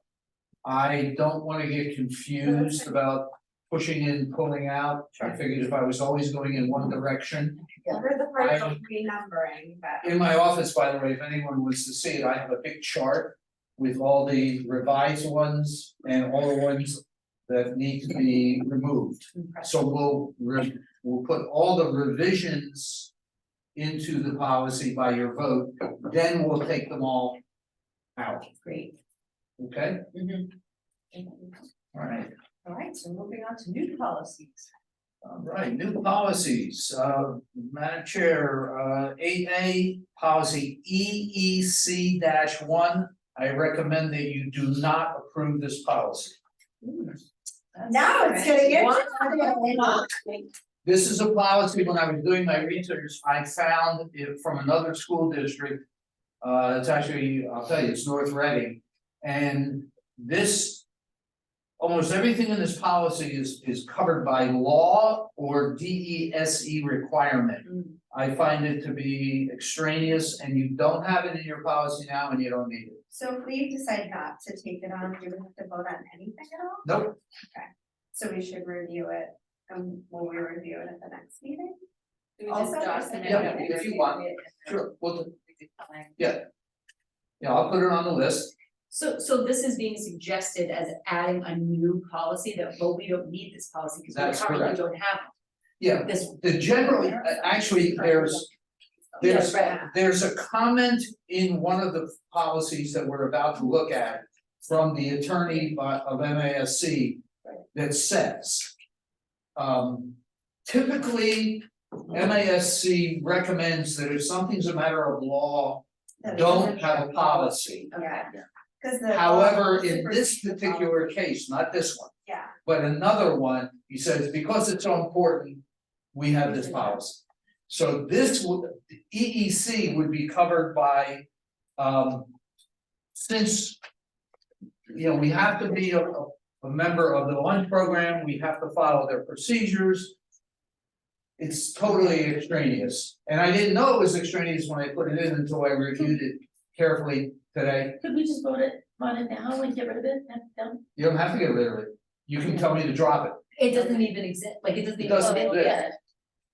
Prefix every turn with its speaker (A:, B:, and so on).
A: I don't wanna get confused about pushing in, pulling out. I figured if I was always going in one direction.
B: We're the part
A: I-
B: of renumbering, but.
A: In my office, by the way, if anyone wants to see it, I have a big chart with all the revised ones and all the ones that need to be removed. So we'll, re- we'll put all the revisions into the policy by your vote, then we'll take them all out,
C: Great.
A: okay? All right,
B: All right, so moving on to new policies.
A: all right, new policies, uh, Madam Chair, uh, eight A, policy E E C one. I recommend that you do not approve this policy.
B: Now it's gonna get.
A: This is a policy, when I was doing my research, I found it from another school district. Uh, it's actually, I'll tell you, it's North Reading, and this. Almost everything in this policy is is covered by law or D E S E requirement. I find it to be extraneous and you don't have it in your policy now and you don't need it.
B: So if we decide not to take it on, do we have to vote on anything at all?
A: Nope,
B: So we should review it, um, when we review it at the next meeting?
C: We
B: Also,
C: just document it.
A: Yeah, if you want. sure, well, yeah, I'll put it on the list.
C: So, so this is being suggested as adding a new policy that, well, we don't need this policy because
A: That's
C: we currently
A: correct.
C: don't have
A: Yeah,
C: this.
A: the generally, uh, actually, there's. There's,
C: Yeah,
A: there's a comment in one of the policies that we're about to look at from the attorney by- of MASC that says. Um, typically, MASC recommends that if something's a matter of law, don't have a policy.
B: Yeah,
C: Okay.
B: cause the. um,
A: However, in this particular case, not this one,
B: Yeah,
A: but another one, he says, because it's so important, we have this policy. So this would, EEC would be covered by, um, since, you know, we have to be a, a- a member of the lunch program, we have to follow their procedures. It's totally extraneous, and I didn't know it was extraneous when I put it in until I reviewed it carefully today.
D: Could we just vote it, on it now and get rid of it, and done?
A: You don't have to get rid of it, you can tell me to drop it.
C: It doesn't even exist, like, it doesn't
A: It
C: even.
A: doesn't
C: Oh,
A: exist.
C: yeah.